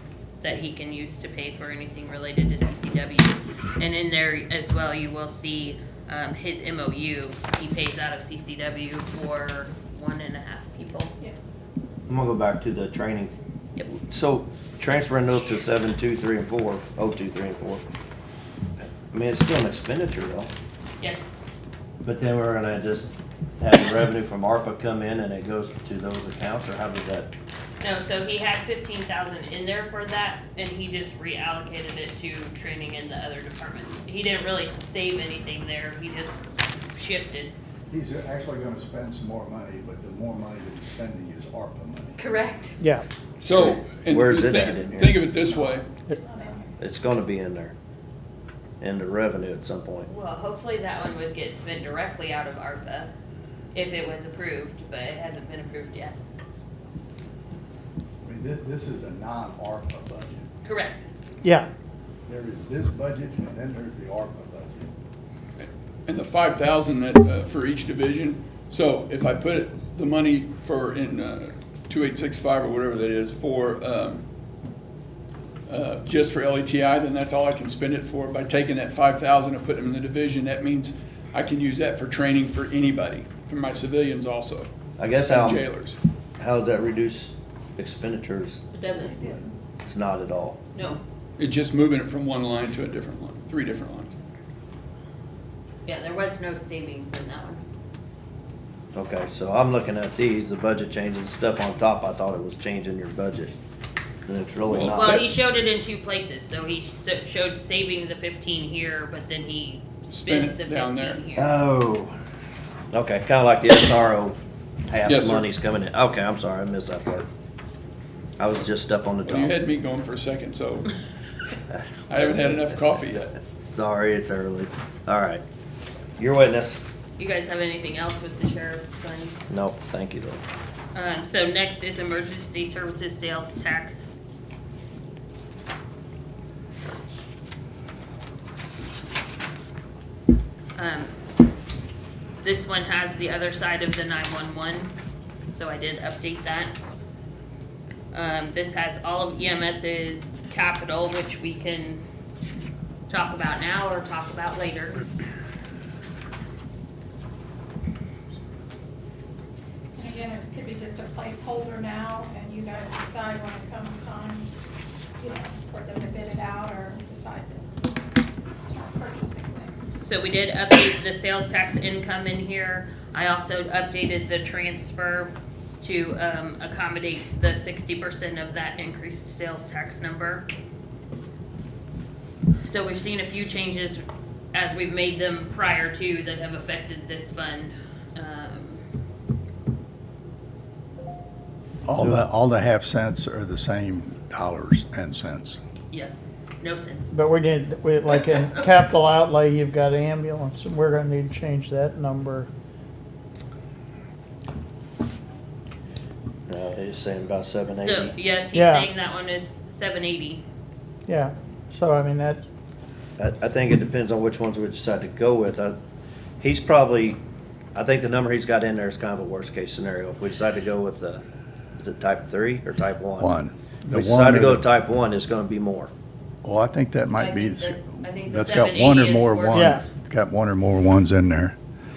he can use to pay for anything related to CCW. And in there as well, you will see, um, his MOU, he pays out of CCW for one and a half people. Yes. I'm gonna go back to the training. Yep. So transferring those to seven, two, three, and four, oh, two, three, and four. I mean, it's still an expenditure though, Yes, but then we're gonna just have the revenue from ARPA come in and it goes to those accounts, or how does that? no, so he had fifteen thousand in there for that, and he just reallocated it to training in the other departments. He didn't really save anything there, he just shifted. He's actually gonna spend some more money, but the more money that he's spending is ARPA money. Correct. Yeah, So, So, and where's th- it at in here? Think of it this way, It's gonna be in there. In the revenue at some point. Well, hopefully that one would get spent directly out of ARPA if it was approved, but it hasn't been approved yet. I mean, this, this is a non-ARPA budget. Correct. yeah, There is this budget and then there's the ARPA budget. and the five thousand that, uh, for each division, so if I put it- the money for in, uh, two eight six five or whatever that is for, um, uh, just for LETI, then that's all I can spend it for. By taking that five thousand and putting it in the division, that means I can use that for training for anybody, for my civilians also, I guess how, and jailers. how's that reduce expenditures? It doesn't? It's not at all. No. It's just moving it from one line to a different line, three different lines. Yeah, there was no savings in that one. Okay, so I'm looking at these, the budget changes, the stuff on top, I thought it was changing your budget. And it's really Well, not. Well, he showed it in two places, so he s- showed saving the fifteen here, but then he spent Spent the it down there. fifteen here. Oh. Okay, kinda like the SRO, half Yes, the sir. money's coming in. Okay, I'm sorry, I missed that part. I was just up on the Well, you had top. me going for a second, so I haven't had enough coffee yet. Sorry, it's early. All right. Your witness. You guys have anything else with the sheriff's fund? No, thank you though. Um, so next is emergency services sales tax. Um, this one has the other side of the nine-one-one, so I did update that. Um, this has all of EMS's capital, which we can talk about now or talk about later. And again, it could be just a placeholder now, and you guys decide when it comes time, you know, for them to bid it out or decide to start purchasing things. So we did update the sales tax income in here. I also updated the transfer to um, accommodate the sixty percent of that increased sales tax number. So we've seen a few changes as we've made them prior to that have affected this fund. Um, All the, all the half cents are the same dollars and cents. Yes, no sense. but we did, we, like in capital outlay, you've got ambulance, and we're gonna need to change that number. Uh, he's saying about seven So, eighty. yes, he's Yeah. saying that one is seven eighty. Yeah, so I mean, that, I, I think it depends on which ones we decide to go with. I, he's probably, I think the number he's got in there is kind of a worst case scenario. If we decide to go with the, is it type three or type one? One. If The we decide to one go or to the- type one, it's gonna be more. Well, I think that I might be, think the- that- I think the that's got one or 780 is more worth it. Yeah. ones, It's got one or more ones in there.